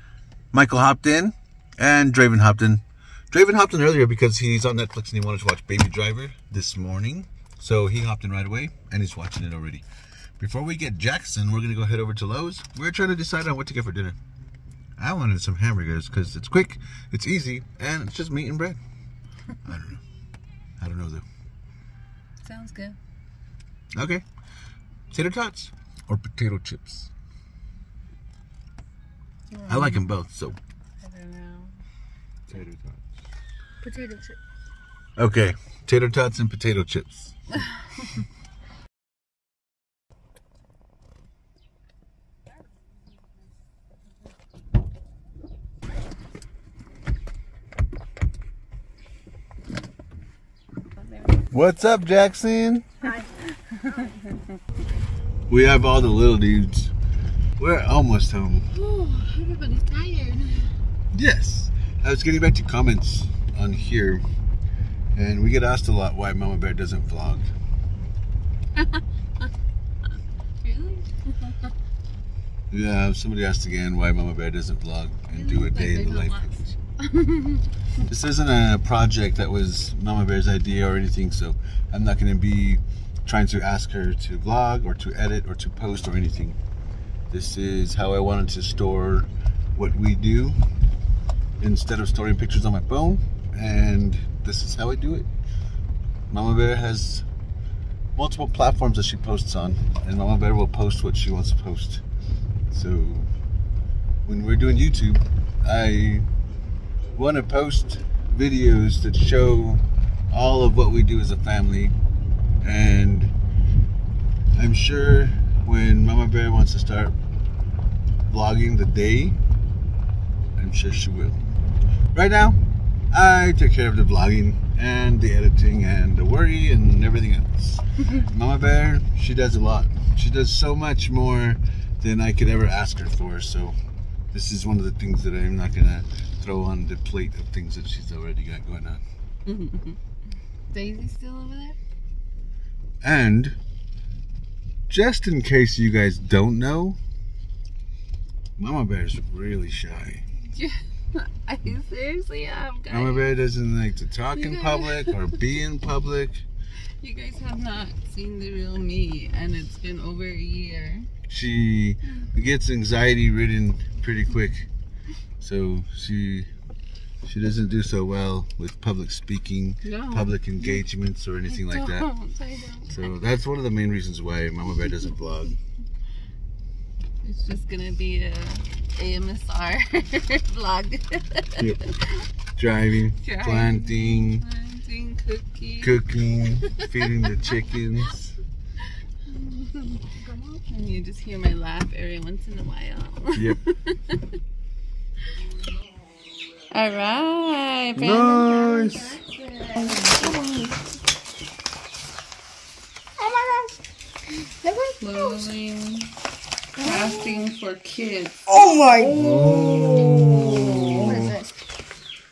Michael hopped in, and Draven hopped in. Draven hopped in earlier because he's on Netflix and he wanted to watch Baby Driver this morning. So he hopped in right away, and he's watching it already. Before we get Jackson, we're going to go head over to Lowe's. We're trying to decide on what to get for dinner. I wanted some hamburgers because it's quick, it's easy, and it's just meat and bread. I don't know. I don't know, though. Sounds good. Okay. Tater tots or potato chips? I like them both, so. I don't know. Tater tots. Potato chips. Okay. Tater tots and potato chips. What's up, Jackson? Hi. We have all the little dudes. We're almost home. Everybody's tired. Yes. I was getting back to comments on here, and we get asked a lot why Mama Bear doesn't vlog. Really? Yeah, somebody asked again why Mama Bear doesn't vlog and do a day in the life. This isn't a project that was Mama Bear's idea or anything, so I'm not going to be trying to ask her to vlog or to edit or to post or anything. This is how I wanted to store what we do instead of storing pictures on my phone, and this is how I do it. Mama Bear has multiple platforms that she posts on, and Mama Bear will post what she wants to post. So when we're doing YouTube, I want to post videos that show all of what we do as a family, and I'm sure when Mama Bear wants to start vlogging the day, I'm sure she will. Right now, I take care of the vlogging and the editing and the worry and everything else. Mama Bear, she does a lot. She does so much more than I could ever ask her for. So this is one of the things that I'm not gonna throw on the plate of things that she's already got going on. Daisy still over there? And just in case you guys don't know, Mama Bear's really shy. You seriously? I'm guys. Mama Bear doesn't like to talk in public or be in public. You guys have not seen the real me, and it's been over a year. She gets anxiety ridden pretty quick. So she she doesn't do so well with public speaking, No. public engagements or anything like that. Don't, I don't. So that's one of the main reasons why Mama Bear doesn't vlog. It's just gonna be a AMSR vlog. Driving, Driving. planting, Planting cookies. cooking, feeding the chickens. And you just hear my laugh every once in a while. Yep. All right. Brandon. Nice. Oh my gosh. Look what- Clothing. Crafting for kids. Oh my. Oh. What is this?